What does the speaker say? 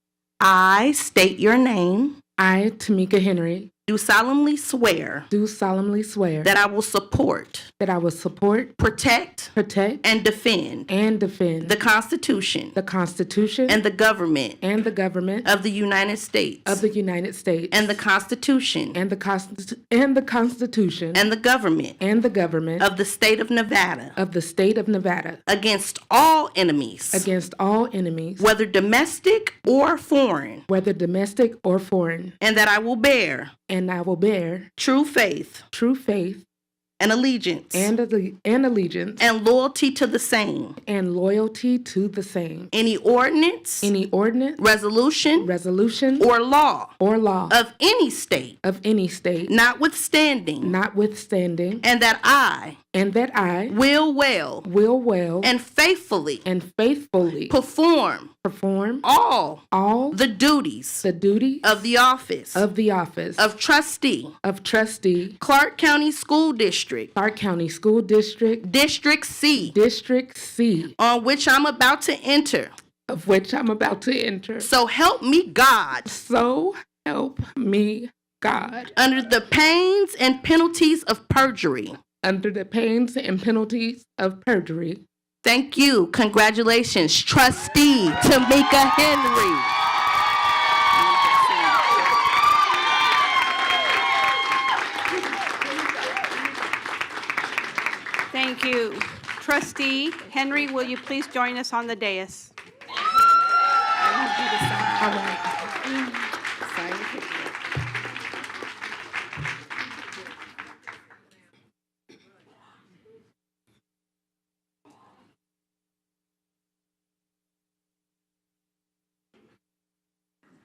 I state your name, I, Tamika Henry, do solemnly swear do solemnly swear that I will support, that I will support, protect, protect, and defend and defend the Constitution the Constitution and the government and the government of the United of States the United States and the Constitution and the, Constitu- and the Constitution and the government and the government of the state of Nevada of the state of Nevada against all enemies, against all enemies, whether domestic or foreign, whether domestic or foreign, and that I will bear and I will bear true faith true faith and allegiance and, alle- and allegiance and loyalty to the same. and loyalty to the same. Any ordinance, Any ordinance, resolution, resolution, or law or law of any state, of any state, notwithstanding, notwithstanding, and that I and that I will well will well and faithfully and faithfully perform perform all all the duties the duties of the office of the office of trustee, of trustee, Clark County School District, Clark County School District, District C, District C, on which I'm about to enter. of which I'm about to enter. So help me God, So help me God, under the pains and penalties of perjury. under the pains and penalties of perjury. Thank you. Congratulations, trustee Tamika Henry. Thank you. Trustee Henry, will you please join us on the dais?